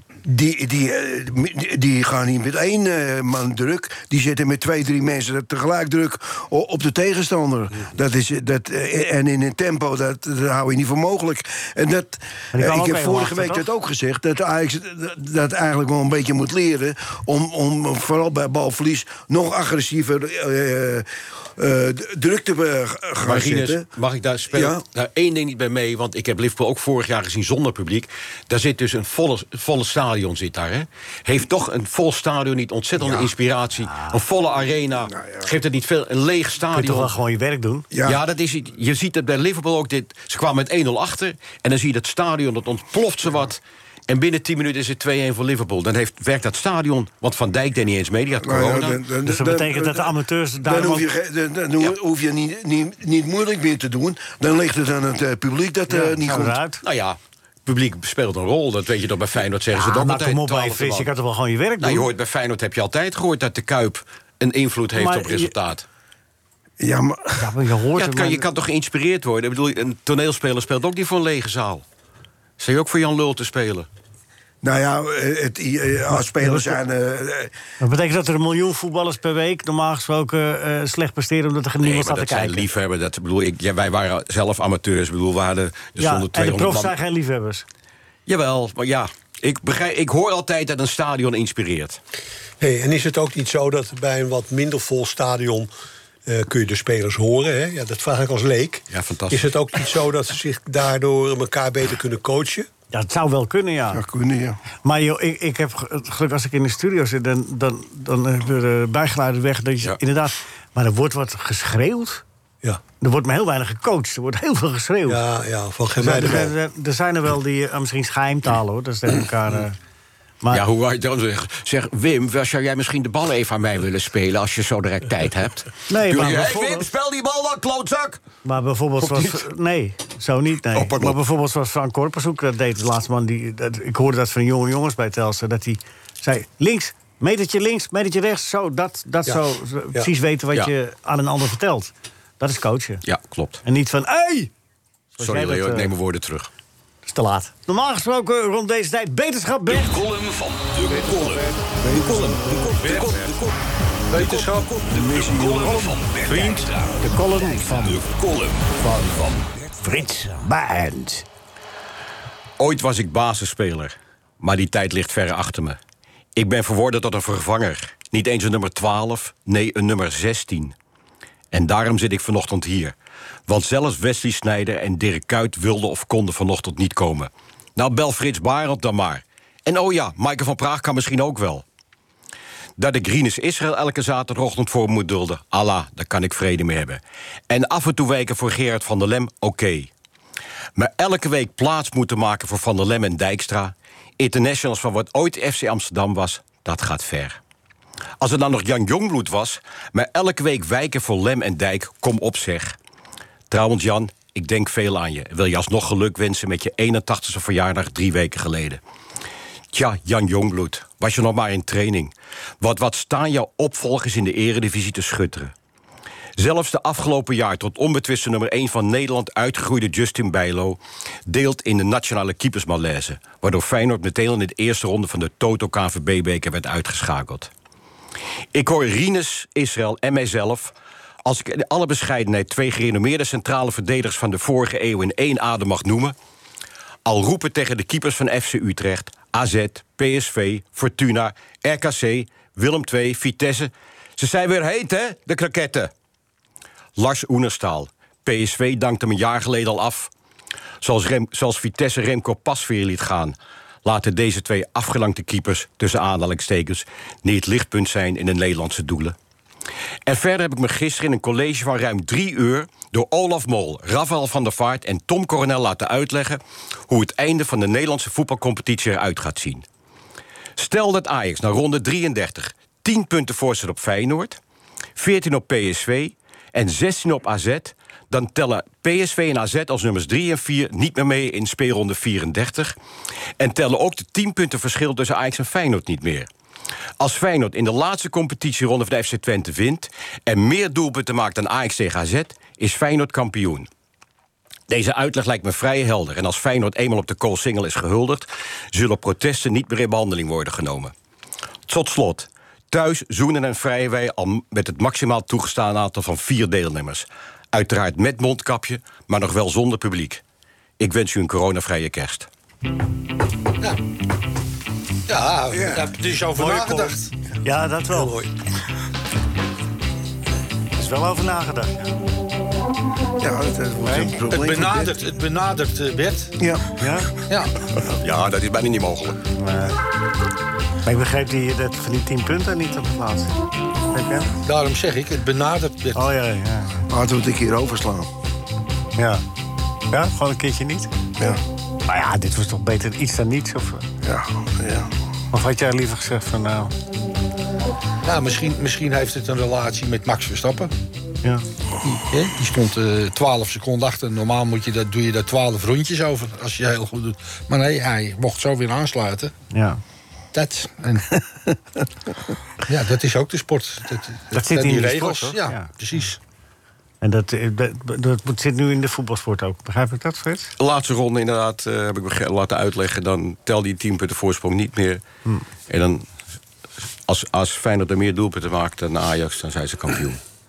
die, die, eh, die gaan niet met één eh, man druk. Die zitten met twee, drie mensen tegelijk druk o- op de tegenstander. Dat is, dat, eh, en in een tempo, dat, dat hou je niet voor mogelijk. En dat, kwam eh, ook ik heb heel vorige achter, week toch? dat ook gezegd. Dat Ajax eh, dat- dat eigenlijk wel een beetje moet leren. Om, om vooral bij balverlies nog agressiever eh, eh, d- druk te eh, gaan Maar Rinus, zetten. mag ik daar spelen? Ja. Nou, één ding niet bij mee, want ik heb Liverpool ook vorig jaar gezien zonder publiek. Daar zit dus een volle, volle stadion zit daar. Hè? Heeft toch een vol stadion niet ontzettende inspiratie? Een volle arena. Geeft het niet veel? Een leeg Kun je toch stadion. wel gewoon je werk doen? Ja, dat is, het. je ziet het bij Liverpool ook. Dit, ze kwamen met 1-0 achter. En dan zie je dat stadion, dat ontploft ze wat. En binnen 10 minuten is het 2-1 voor Liverpool. Dan heeft, werkt dat stadion, want Van Dijk deed niet eens mee. Die had Nou ja, corona. dan- dan- Dus dat dan- betekent dat de amateurs Dan daarom hoef je, ook... ge- dan, dan hoef- hoef je niet, niet, niet moeilijk meer te doen. Dan ligt het aan het eh, publiek dat eh, niet gaan goed. eruit. Nou ja, het publiek speelt een rol. Dat weet je toch bij Feyenoord zeggen ze Ah, dat maar kom op, bij 12e Frits, man. je kan toch wel gewoon je werk doen? Nou, je hoort bij Feyenoord heb je altijd gehoord dat de Kuip een invloed heeft Maar op je- resultaat. Ja, maar, Ja, maar je hoort Ja, het, het kan, maar- je kan toch geïnspireerd worden? Ik bedoel, een toneelspeler speelt ook niet voor een lege zaal. Zou je ook voor Jan Lul te spelen? nou ja, eh, het, eh, als spelers zijn... eh, eh, Dat betekent dat er een miljoen voetballers per week... normaal gesproken eh, slecht presteren omdat er niemand staat maar te dat zijn kijken. liefhebber. Dat, ik bedoel, ik, ja, wij waren zelf amateurs. Ik bedoel, we hadden er Ja, stonden en de 200 profs man. zijn geen liefhebbers. Jawel, maar ja. Ik, begrijp, ik hoor altijd dat een stadion inspireert. Hey, en is het ook niet zo dat bij een wat minder vol stadion... eh, kun je de spelers horen, hè? Ja, dat vraag ik als leek. Ja, fantastisch. Is het ook niet zo dat ze zich daardoor elkaar beter kunnen coachen? Ja, het zou wel kunnen, ja. ja, kunnen, ja. Maar joh, ik, ik heb ge- het geluk als ik in de studio zit... dan, dan, dan hebben de bijgeluiden weg. Dat je, Ja. Inderdaad, maar er wordt wat geschreeuwd. Ja, Er wordt maar heel weinig gecoacht. Er wordt heel veel geschreeuwd. ja, ja van geen Er, mij de zijn- bal. er, er- er zijn er wel die eh, misschien geheimtalen, hoor. Dat is tegen elkaar... eh, maar, Ja, hoe wou je dan zeggen? Zeg, Wim, wel, zou jij misschien de bal even aan mij willen spelen... als je zo direct tijd hebt? Nee, Doe maar je, "Hey, bijvoorbeeld- Wim, speel die bal dan, klootzak! Maar bijvoorbeeld zoals... Nee, zo niet, nee. Oh, pardon. maar bijvoorbeeld zoals Frank Korpershoek dat deed, de laatste man... Die, dat, ik hoorde dat van jonge jongens bij Telstra, dat hij zei... links, metertje links, metertje rechts, zo, dat, dat Ja. zo. zo, Ja. Precies weten wat Ja. je aan een ander vertelt. Dat is coachen. Ja, klopt. En niet van, hé! Hey! Zoals jij Sorry, dat, Leo, ik eh, neem mijn woorden terug. is te laat. Normaal gesproken rond deze tijd beterschap, Bert. Column van de kolom. De kolom. De kolom. Wetenschap. De missie. De kolom van Bert Dijkstra. De column van De kolom van, van Frits Baand. Ooit was ik basisspeler, maar die tijd ligt ver achter me. Ik ben verworden tot een vervanger. Niet eens een nummer 12, nee een nummer 16. En daarom zit ik vanochtend hier. Want zelfs Wesley Snijder en Dirk Kuyt wilden of konden vanochtend niet komen. Nou, bel Frits Barend dan maar. En oh ja, Maaike van Praag kan misschien ook wel. dat ik Rinus Israël elke zaterdagochtend voor moet dulden. Allah, daar kan ik vrede mee hebben. En af en toe wijken voor Gerard van der Lem, oké. Maar elke week plaats moeten maken voor Van der Lem en Dijkstra... internationals van wat ooit FC Amsterdam was, dat gaat ver. Als het dan nog Jan Jongbloed was... maar elke week wijken voor Lem en Dijk, kom op zeg. Trouwens Jan, ik denk veel aan je. Wil je alsnog geluk wensen met je 81ste verjaardag drie weken geleden. Tja, Jan Jongbloed, was je nog maar in training. Wat, wat staan jouw opvolgers in de eredivisie te schutteren. Zelfs de afgelopen jaar tot onbetwiste nummer 1 van Nederland uitgegroeide Justin Bijlo deelt in de nationale keepersmalaise, waardoor Feyenoord meteen in de eerste ronde van de Toto KVB-beker werd uitgeschakeld. Ik hoor Rinus, Israël en mijzelf. Als ik in alle bescheidenheid twee gerenommeerde centrale verdedigers van de vorige eeuw in één adem mag noemen. Al roepen tegen de keepers van FC Utrecht, AZ, PSV, Fortuna, RKC, Willem II, Vitesse. Ze zijn weer heet, hè, de kraketten. Lars Oenerstaal. PSV dankte hem een jaar geleden al af. Zoals, Rem, zoals Vitesse Remco Pasveer liet gaan... laten deze twee afgelangte keepers, tussen aanhalingstekens... niet het lichtpunt zijn in de Nederlandse doelen. En verder heb ik me gisteren in een college van ruim drie uur... door Olaf Mol, Rafael van der Vaart en Tom Coronel laten uitleggen... hoe het einde van de Nederlandse voetbalcompetitie eruit gaat zien. Stel dat Ajax na ronde 33 10 punten voor zit op Feyenoord... 14 op PSV en 16 op AZ... dan tellen PSV en AZ als nummers 3 en 4 niet meer mee in speelronde 34... en tellen ook de 10 punten verschil tussen Ajax en Feyenoord niet meer. Als Feyenoord in de laatste competitieronde van de FC Twente wint... en meer doelpunten maakt dan Ajax tegen AZ, is Feyenoord kampioen. Deze uitleg lijkt me vrij helder. En als Feyenoord eenmaal op de koolsingel is gehuldigd... zullen protesten niet meer in behandeling worden genomen. Tot slot. Thuis zoenen en vrijen wij al met het maximaal toegestaan aantal van vier deelnemers. Uiteraard met mondkapje, maar nog wel zonder publiek. Ik wens u een coronavrije kerst. Ja, daar heb je dus over Mooie nagedacht. Ja, dat wel. hoor. is wel over nagedacht. Ja, dat eh, wordt een probleem. Het benadert, het benadert eh, Bert. Ja. Ja? Ja. Ja, dat is bijna niet mogelijk. Maar ik begreep die, dat van die 10 punten niet op het laatste. Heb je? Daarom zeg ik, het benadert Bert. Oh ja, ja. Laten we het een keer overslaan. Ja, ja gewoon een keertje niet. Ja, Maar ja, dit was toch beter iets dan niets? Of, eh? ja, ja. of had jij liever gezegd van nou... Ja, misschien, misschien heeft het een relatie met Max Verstappen. Ja. Hè? Die stond eh 12 seconden achter. Normaal moet je dat, doe je daar 12 rondjes over als je heel goed doet. Maar nee, hij mocht zo weer aansluiten. ja. Dat. En ja, dat is ook de sport. Dat, zit zijn in die de regels. sport, hoor. ja, Ja. precies. En dat, eh, dat, dat moet- zit nu in de voetbalsport ook. Begrijp ik dat, Frits? De laatste ronde inderdaad eh, heb ik bege- laten uitleggen. Dan tel die 10 punten voorsprong niet meer. En dan, als, als Feyenoord er meer doelpunten maakt dan Ajax, dan zijn ze kampioen.